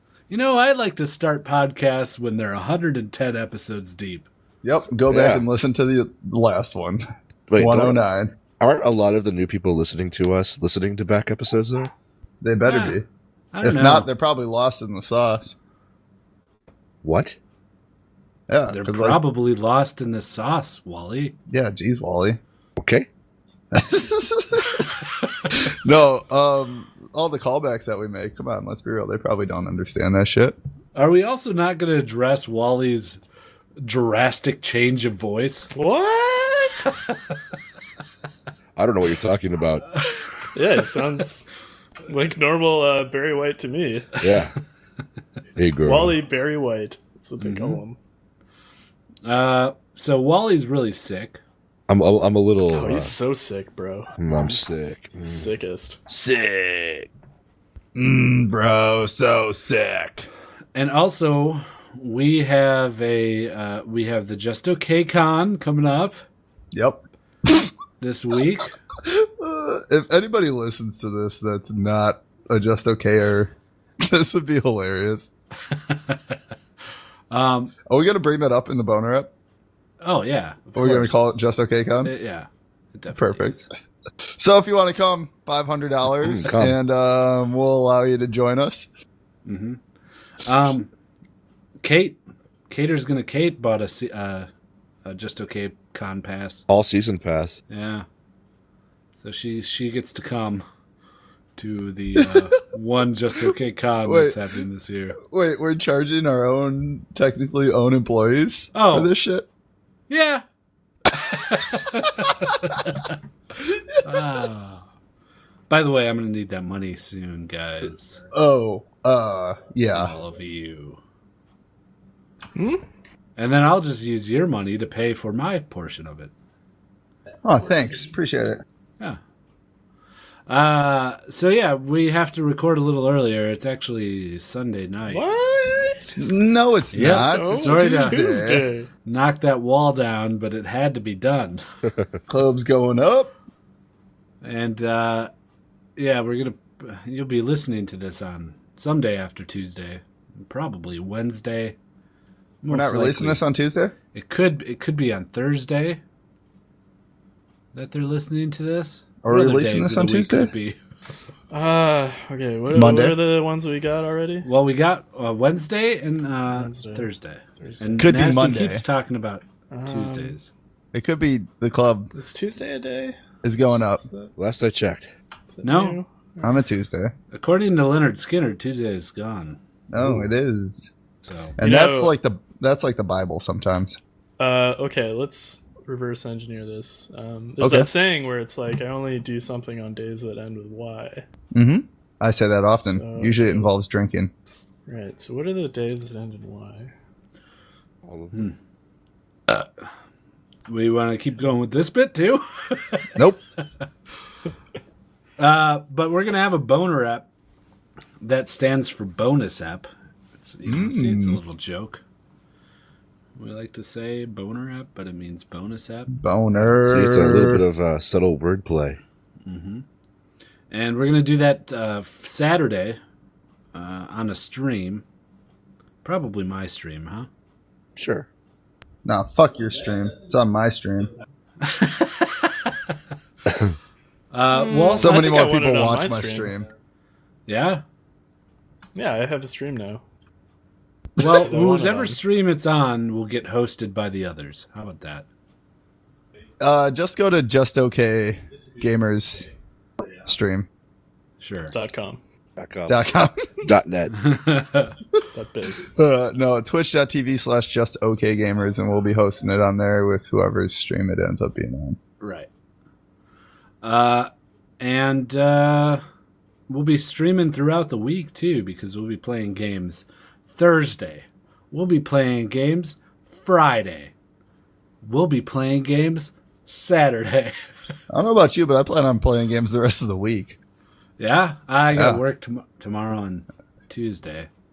you know, I like to start podcasts when they're 110 episodes deep. yep, go back Yeah. and listen to the last one. Wait, don't- 109. aren't a lot of the new people listening to us listening to back episodes though? They better Yeah, be. I If don't know. not, they're probably lost in the sauce. What? Yeah, they're 'cause, like, probably lost in the sauce, Wally. yeah, geez, Wally. Okay. no, um, all the callbacks that we make. Come on, let's be real. They probably don't understand that shit. Are we also not going to address Wally's drastic change of voice? What? I don't know what you're talking about. yeah, it sounds like normal uh, Barry White to me. Yeah. Hey girl. Wally Barry White. That's what they call him. Uh, so Wally's really sick. I'm I'm a little Oh, uh, he's so sick, bro. mm, I'm sick. He's the Sickest. Sick. Mm, bro, so sick. And also, we have a uh, we have the Just Okay Con coming up Yep. this week. Uh, if anybody listens to this, that's not a just okayer. This would be hilarious. um, Are we gonna bring that up in the boner app? oh yeah, of Are we gonna course. call it just okay con? It- yeah, it definitely Perfect. is. So if you want to come, five hundred dollars, Mm, come. and um, we'll allow you to join us. Mhm. Um, Kate, Cater's gonna Kate bought a, se- uh, a Just Okay Con pass. All season pass. Yeah, so she she gets to come to the uh, one Just Okay Con Wait. that's happening this year. Wait, we're charging our own, technically own employees Oh. for this shit. Yeah. Ah. By the way, I'm gonna need that money soon, guys. Oh, uh, yeah. All of you. Hmm? And then I'll just use your money to pay for my portion of it. Oh, thanks. Appreciate it. Uh, so yeah, we have to record a little earlier. It's actually Sunday night. What? No, it's Yeah. not. Oh, It's sorry to- Tuesday. Tuesday. Knock that wall down, but it had to be done. Club's going up. And uh, yeah, we're gonna. You'll be listening to this on someday after Tuesday, probably Wednesday. We're not most releasing likely. this on Tuesday. It could it could be on Thursday that they're listening to this. Are What we other releasing days this of on the week could it Be? Uh, okay. What, what Monday? are the ones we got already? Well, we got uh, Wednesday and uh, Wednesday. Thursday. Thursday. and Could be Nasty Monday. Keeps talking about Um, Tuesdays. It could be the club is Tuesday a day? is going up Is that- Last I checked. is that No. new? on a Tuesday. According to Leonard Skinner, Tuesday is gone. Oh, it is, So and You that's know- like the that's like the Bible sometimes. Uh, okay, let's reverse engineer this. Um, there's Okay. that saying where it's like, I only do something on days that end with Y. Mm-hmm. I say that often. So- Usually, it involves drinking. Right, so what are the days that end in Y? All of we want to keep going with this bit too. Nope. Uh, but we're gonna have a boner app that stands for bonus app. It's, you can see it's a Mm. little joke. We like to say boner app, but it means bonus app. Boner. See, it's a little bit of uh, subtle wordplay. hmm And we're gonna do that uh, Saturday uh, on a stream, probably my stream, huh? Sure. Nah, fuck your stream. It's on my stream. Uh, Mm. well, Also, so I many think I more want it people on watch my my stream. stream. yeah. Yeah, I have a stream now. Well, I want it whoever on. stream it's on will get hosted by the others. How about that? Uh, just go to Just Okay Gamers stream Sure. Dot com. Dot com. dot com. Dot net. Dot biz. Uh, no, twitch.tv slash just okay gamers, and we'll be hosting it on there with whoever's stream it ends up being on. Right. Uh, and uh, we'll be streaming throughout the week too because we'll be playing games Thursday. We'll be playing games Friday. We'll be playing games Saturday. I don't know about you, but I plan on playing games the rest of the week. yeah, I got Yeah. work tom- tomorrow and Tuesday.